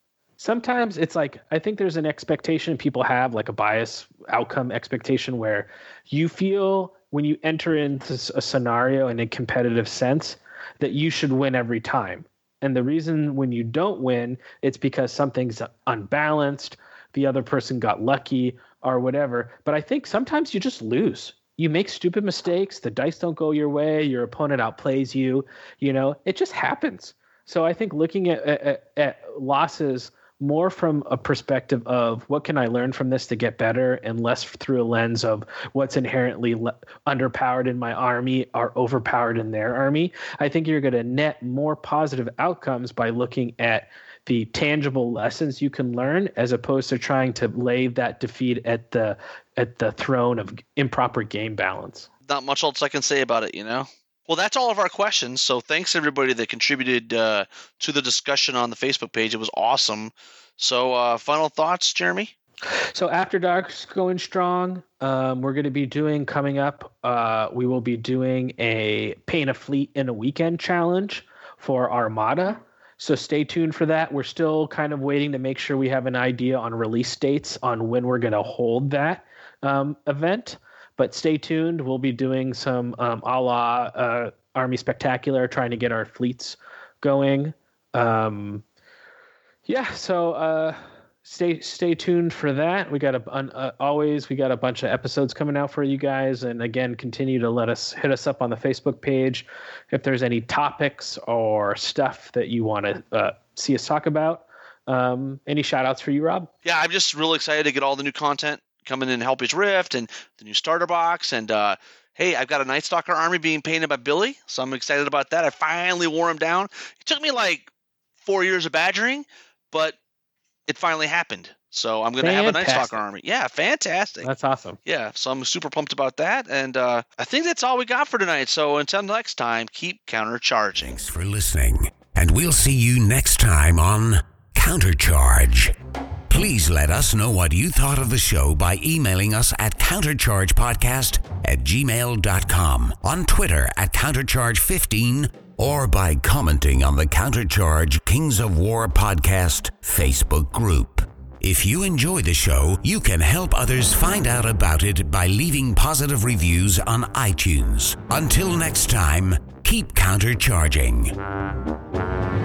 sometimes it's like I think there's an expectation people have, like a bias outcome expectation, where you feel when you enter into a scenario in a competitive sense that you should win every time. And the reason when you don't win, it's because something's unbalanced, the other person got lucky or whatever. But I think sometimes you just lose. You make stupid mistakes, the dice don't go your way, your opponent outplays you, you know, it just happens. So I think looking at, at, at losses more from a perspective of what can I learn from this to get better and less through a lens of what's inherently le- underpowered in my army or overpowered in their army. I think you're going to net more positive outcomes by looking at the tangible lessons you can learn as opposed to trying to lay that defeat at the at the throne of improper game balance. Not much else I can say about it, you know. Well, that's all of our questions. So thanks everybody that contributed uh, to the discussion on the Facebook page. It was awesome. So uh, final thoughts, Jeremy? So after dark's going strong, um, we're going to be doing coming up. Uh, we will be doing a paint a fleet in a weekend challenge for Armada. So stay tuned for that. We're still kind of waiting to make sure we have an idea on release dates on when we're going to hold that um, event. But stay tuned. We'll be doing some um, a la uh, Army Spectacular, trying to get our fleets going. Um, yeah, so uh, stay stay tuned for that. We got a uh, always we got a bunch of episodes coming out for you guys, and again, continue to let us hit us up on the Facebook page if there's any topics or stuff that you want to uh, see us talk about. Um, any shout outs for you, Rob? Yeah, I'm just really excited to get all the new content coming in and Halpi's Rift and the new starter box. And uh, hey, I've got a Nightstalker army being painted by Billy, so I'm excited about that. I finally wore him down. It took me like four years of badgering, but it finally happened. So I'm going to have a Nightstalker army. Yeah, fantastic. That's awesome. Yeah, so I'm super pumped about that. And uh, I think that's all we got for tonight. So until next time, keep countercharging. Thanks for listening. And we'll see you next time on Countercharge. Please let us know what you thought of the show by emailing us at counterchargepodcast at gmail.com, on Twitter at countercharge15, or by commenting on the Countercharge Kings of War podcast Facebook group. If you enjoy the show, you can help others find out about it by leaving positive reviews on iTunes. Until next time, keep countercharging.